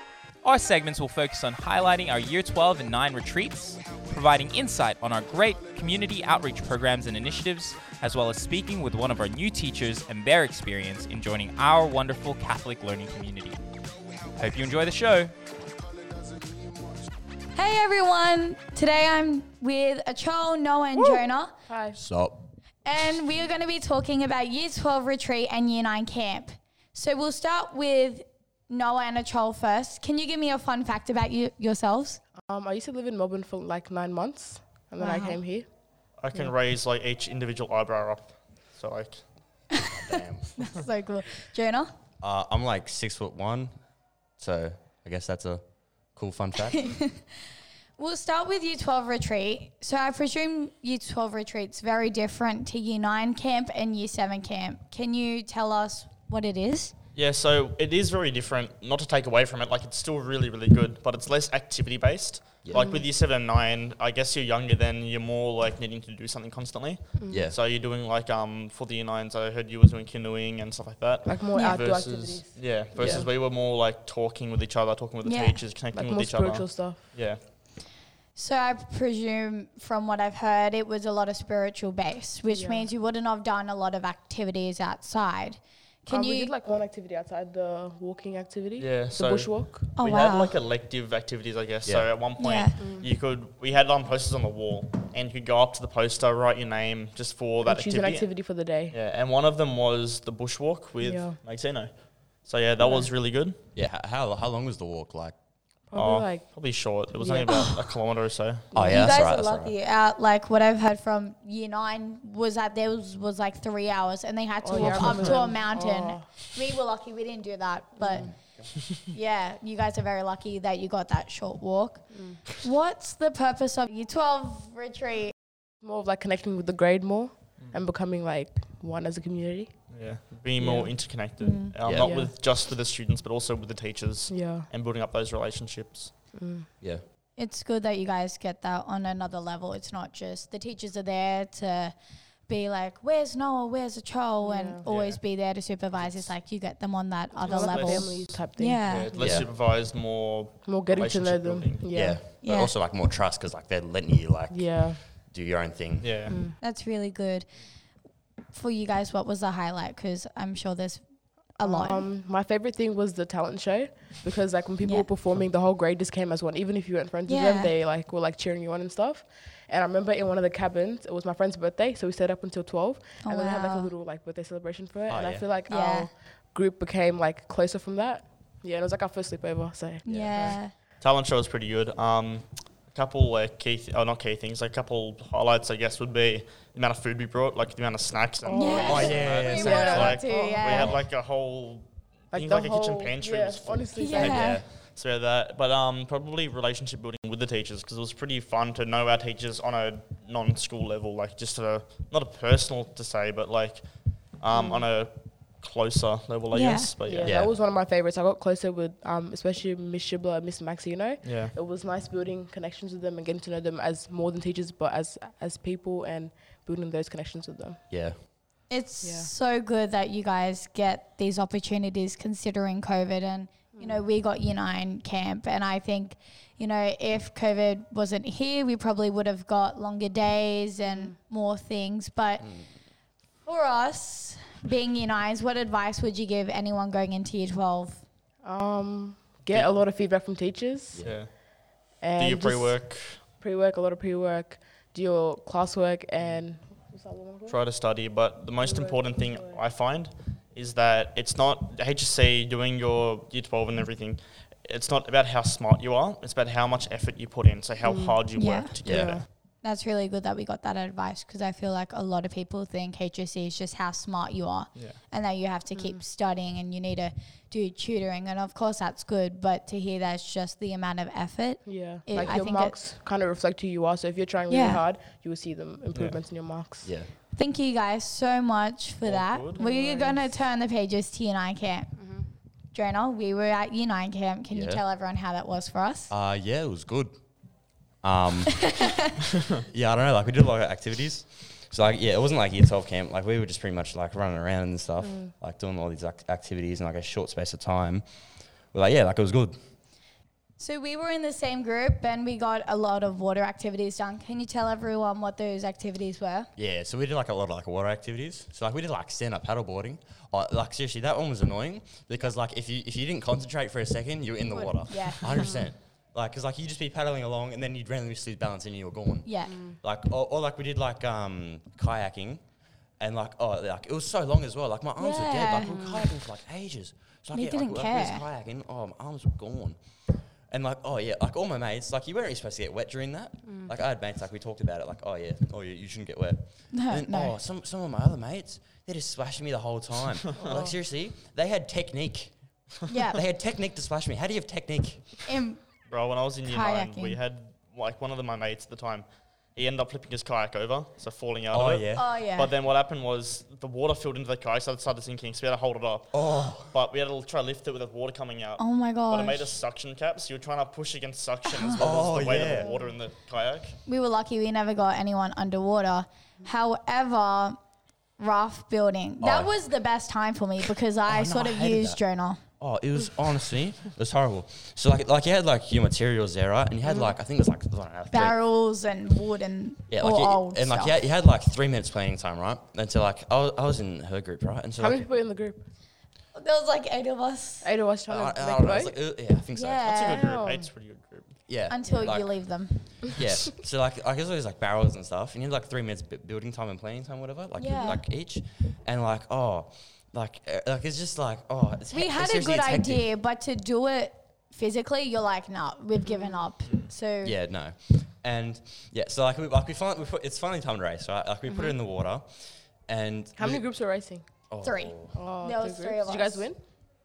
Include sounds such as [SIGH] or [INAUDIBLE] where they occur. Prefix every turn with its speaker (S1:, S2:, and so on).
S1: Our segments will focus on highlighting our Year 12 and 9 retreats, providing insight on our great community outreach programs and initiatives, as well as speaking with one of our new teachers and their experience in joining our wonderful Catholic learning community. Hope you enjoy the show.
S2: Hey everyone! Today I'm with Achol, Noah, and Jonah,
S3: Hi.
S4: Sup?
S2: and we are going to be talking about Year 12 retreat and Year 9 camp. So we'll start with Noah and Achol first. Can you give me a fun fact about you yourselves?
S3: Um, I used to live in Melbourne for like nine months, and then I
S2: Wow.
S3: came here.
S5: I can raise like each individual eyebrow up. So like [LAUGHS]
S4: Damn.
S2: so cool. Jonah?
S4: Uh, I'm like six foot one, so I guess that's a cool fun fact. [LAUGHS]
S2: We'll start with Year 12 retreat. So I presume Year 12 retreat's very different to Year 9 camp and Year 7 camp. Can you tell us what it is?
S5: Yeah, so it is very different. Not to take away from it, like it's still really really good, but it's less activity based.
S4: Yeah.
S5: Like with year seven and nine, I guess you're younger then you're more like needing to do something constantly.
S4: yeah.
S5: So you're doing like um for the year nines, I heard you were doing canoeing and stuff like that.
S3: Like more
S2: Yeah.
S3: outdoor
S5: versus
S3: activities,
S5: yeah, versus
S3: Yeah.
S5: we were more like talking with each other, talking with the
S2: Yeah.
S5: teachers, connecting
S3: like
S5: with
S3: more
S5: each
S3: spiritual
S5: other.
S3: stuff.
S5: Yeah,
S2: So I presume from what I've heard, it was a lot of spiritual base, which
S3: Yeah.
S2: means you wouldn't have done a lot of activities outside. Can
S3: um,
S2: you?
S3: We did like one activity outside the walking activity.
S5: yeah.
S3: The
S5: So
S3: bushwalk.
S2: oh
S5: we
S2: wow!
S5: had like elective activities, I guess.
S4: Yeah.
S5: So at one point,
S2: Yeah.
S5: you could we had um, posters on the wall, and you could go up to the poster, write your name just for that
S3: and choose an
S5: activity.
S3: activity for the day.
S5: Yeah, and one of them was the bushwalk with
S3: Yeah.
S5: Maxino. So yeah, that
S3: Yeah.
S5: was really good.
S4: Yeah. How how long was the walk like?
S3: Probably
S5: Oh,
S3: like
S5: Probably short. It was
S3: Yeah.
S5: only about a kilometer or so. [LAUGHS]
S4: Oh
S2: you
S4: yeah, that's
S2: guys
S4: right.
S2: are
S4: That's
S2: lucky.
S4: right.
S2: Out like what I've heard from year nine was that there was, was like three hours, and they had to
S3: Oh,
S2: walk
S3: I
S2: up to a mountain.
S3: Oh.
S2: We were lucky we didn't do that, but
S3: Mm.
S2: yeah, you guys are very lucky that you got that short walk.
S3: Mm.
S2: What's the purpose of year twelve retreat?
S3: more of like connecting with the grade more
S5: Mm.
S3: and becoming like one as a community.
S5: Yeah, being more
S3: Yeah.
S5: interconnected,
S2: Mm.
S5: um,
S4: Yeah.
S5: not
S3: Yeah.
S5: with just with the students, but also with the teachers,
S3: Yeah.
S5: and building up those relationships.
S3: Mm.
S4: Yeah.
S2: It's good that you guys get that on another level. It's not just the teachers are there to be like, "Where's Noah? Where's Achol?" and
S3: Yeah.
S2: always
S5: Yeah.
S2: be there to supervise. It's like you get them on that other
S3: More like
S2: level.
S3: family type thing.
S2: Yeah.
S5: Yeah, less
S4: Yeah.
S5: supervised, more.
S3: More getting to know
S5: Relationship
S3: them.
S5: building.
S4: Yeah.
S3: Yeah.
S4: But
S2: Yeah.
S4: also like more trust because like they're letting you like
S3: Yeah.
S4: do your own thing.
S5: Yeah,
S3: Mm.
S2: That's really good. For you guys, what was the highlight? Because I'm sure there's a lot.
S3: Um, my favorite thing was the talent show because like when people
S2: Yeah.
S3: were performing, the whole grade just came as one. Even if you weren't friends with them, they like were like cheering you on and stuff. And I remember in one of the cabins, it was my friend's birthday, so we stayed up until twelve,
S2: Oh,
S3: and then they had like a little like birthday celebration for it.
S4: Oh,
S3: and I feel like
S2: Yeah.
S3: our group became like closer from that. Yeah, and it was like our first sleepover. So
S2: yeah.
S5: talent show was pretty good. Um, a couple like key, th- oh not key things, like a couple highlights, I guess, would be the amount of food we brought, like the amount of snacks. And
S3: Oh,
S2: Yeah.
S4: Oh, yeah,
S5: and
S4: yeah.
S2: We
S5: So
S2: brought
S5: it's
S2: a lot
S5: like,
S2: too, yeah.
S5: we had like a whole
S3: like
S5: Things
S3: the
S5: like a kitchen
S3: whole-
S5: pantry
S3: Yeah,
S5: was full.
S3: honestly,
S2: Yeah.
S3: so
S4: Yeah.
S5: So that, but um, probably relationship building with the teachers because it was pretty fun to know our teachers on a non-school level, like just a not a personal to say, but like um,
S3: Mm.
S5: on a closer level, I
S2: Yeah.
S5: guess. But
S3: yeah,
S5: yeah,
S4: Yeah.
S3: that was one of my favorites. I got closer with um, especially Miss Shibla and Miss Maxino.
S5: yeah,
S3: it was nice building connections with them and getting to know them as more than teachers, but as as people and building those connections with them.
S4: Yeah.
S2: It's
S3: Yeah.
S2: so good that you guys get these opportunities considering COVID. And, you know, we got Year 9 camp. And I think, you know, if COVID wasn't here, we probably would have got longer days and more things. But for us, being Year 9s, what advice would you give anyone going into Year 12?
S3: Um, get a lot of feedback from teachers
S5: yeah.
S3: and
S5: Do your pre-work,
S3: pre-work, a lot of pre-work. Do your classwork and what's that one called?
S5: try to study. But the most
S3: Pre-work,
S5: important thing
S3: pre-work.
S5: I find is that it's not HSC doing your year twelve and everything. It's not about how smart you are. It's about how much effort you put in. So how
S3: Mm.
S5: hard you
S2: Yeah.
S5: work to get
S4: Yeah.
S5: there.
S2: That's really good that we got that advice because I feel like a lot of people think HSC is just how smart you are.
S5: Yeah.
S2: and that you have to keep studying and you need to do tutoring and of course that's good but to hear that's just the amount of effort
S3: Yeah,
S2: It-
S3: like
S2: I
S3: your
S2: think
S3: marks kind of reflect who you are. So if you're trying really
S2: Yeah.
S3: hard, you will see them improvements in your marks.
S4: Yeah.
S2: thank you guys so much for
S5: All
S2: that
S5: good.
S2: we're
S3: No
S2: going to turn the pages to year 9 camp Jonah, we were at year 9 camp can you tell everyone how that was for us
S4: Uh, yeah, it was good. Um, [LAUGHS] yeah, I don't know. Like we did a lot of activities. So like yeah, it wasn't like year twelve camp. Like we were just pretty much like running around and stuff, like doing all these ac- activities in like a short space of time. We're like yeah, like it was good.
S2: So we were in the same group and we got a lot of water activities done. Can you tell everyone what those activities were?
S4: Yeah, so we did like a lot of like water activities. So like we did like stand up paddleboarding. Oh, like seriously, that one was annoying because like if you if you didn't concentrate for a second, you're in the water.
S2: yeah.
S4: hundred percent. Like, cause like you'd just be paddling along and then you'd randomly lose balance and you were gone.
S2: Yeah.
S4: Like, or, or like we did like um kayaking, and like oh like it was so long as well. Like my arms were dead. Like we were kayaking for like ages. So like,
S2: You
S4: yeah,
S2: didn't
S4: like, like, we was kayaking. Oh, my arms were gone. And like, oh yeah, like all my mates, like you weren't really supposed to get wet during that. Like I had mates, like we talked about it, like, oh yeah, oh you, you shouldn't get wet. [LAUGHS]
S2: No,
S4: And then,
S2: no.
S4: oh, some some of my other mates, they just splashing me the whole time. [LAUGHS] like seriously, they had technique.
S2: Yeah. [LAUGHS]
S4: They had technique to splash me. How do you have technique?
S2: In-
S5: Bro, when I was in year nine, we had like one of the, my mates at the time. He ended up flipping his kayak over, so falling out
S4: Oh
S5: of it.
S4: yeah.
S2: oh yeah.
S5: But then what happened was the water filled into the kayak, so it started sinking, so we had to hold it up.
S4: Oh.
S5: But we had to try to lift it with the water coming out.
S2: oh my god.
S5: But it made a suction cap, so you were trying to push against suction as [LAUGHS] well
S4: Oh,
S5: as the oh, weight
S4: yeah.
S5: of the water in the kayak.
S2: we were lucky we never got anyone underwater. However, raft building. That
S4: Oh.
S2: was the best time for me because I oh,
S4: no,
S2: sort
S4: I
S2: of
S4: hated
S2: used
S4: that.
S2: Jonah.
S4: Oh, it was honestly, it was horrible. So like, like you had like your materials there, right? And you had like, I think it was like, I don't know,
S2: Barrels and wood and
S4: yeah,
S2: all
S4: like you,
S2: old
S4: and like
S2: stuff.
S4: you had, you had like three minutes playing time, right? And so like, I was, I was in her group, right? And so
S3: How
S4: like,
S3: many people in the group?
S2: There was like eight of us
S3: Eight of us
S4: I,
S3: trying
S4: I
S3: to
S4: don't
S3: make
S4: know,
S3: a
S4: was
S3: boat.
S4: like, uh, yeah, I think so.
S2: Yeah.
S5: That's a good group. Eight's pretty good group.
S4: Yeah.
S2: until
S4: like,
S2: you leave them. [LAUGHS]
S4: Yeah. so like, I guess always like barrels and stuff, and you had like three minutes bu- building time and playing time, whatever, like
S2: Yeah.
S4: like each, and like oh, like uh, like it's just like oh, it's
S2: We
S4: he-
S2: had a
S4: seriously,
S2: good
S4: it's hectic.
S2: idea, but to do it physically, you're like, nah, we've given up. So
S4: Yeah, no, and yeah, so like we like we finally we put it's finally time to race, right? Like we put it in the water, and
S3: How many groups were racing?
S4: oh,
S2: Three.
S3: Oh,
S2: There was three
S3: groups.
S2: of
S3: Did you guys
S2: us.
S3: win?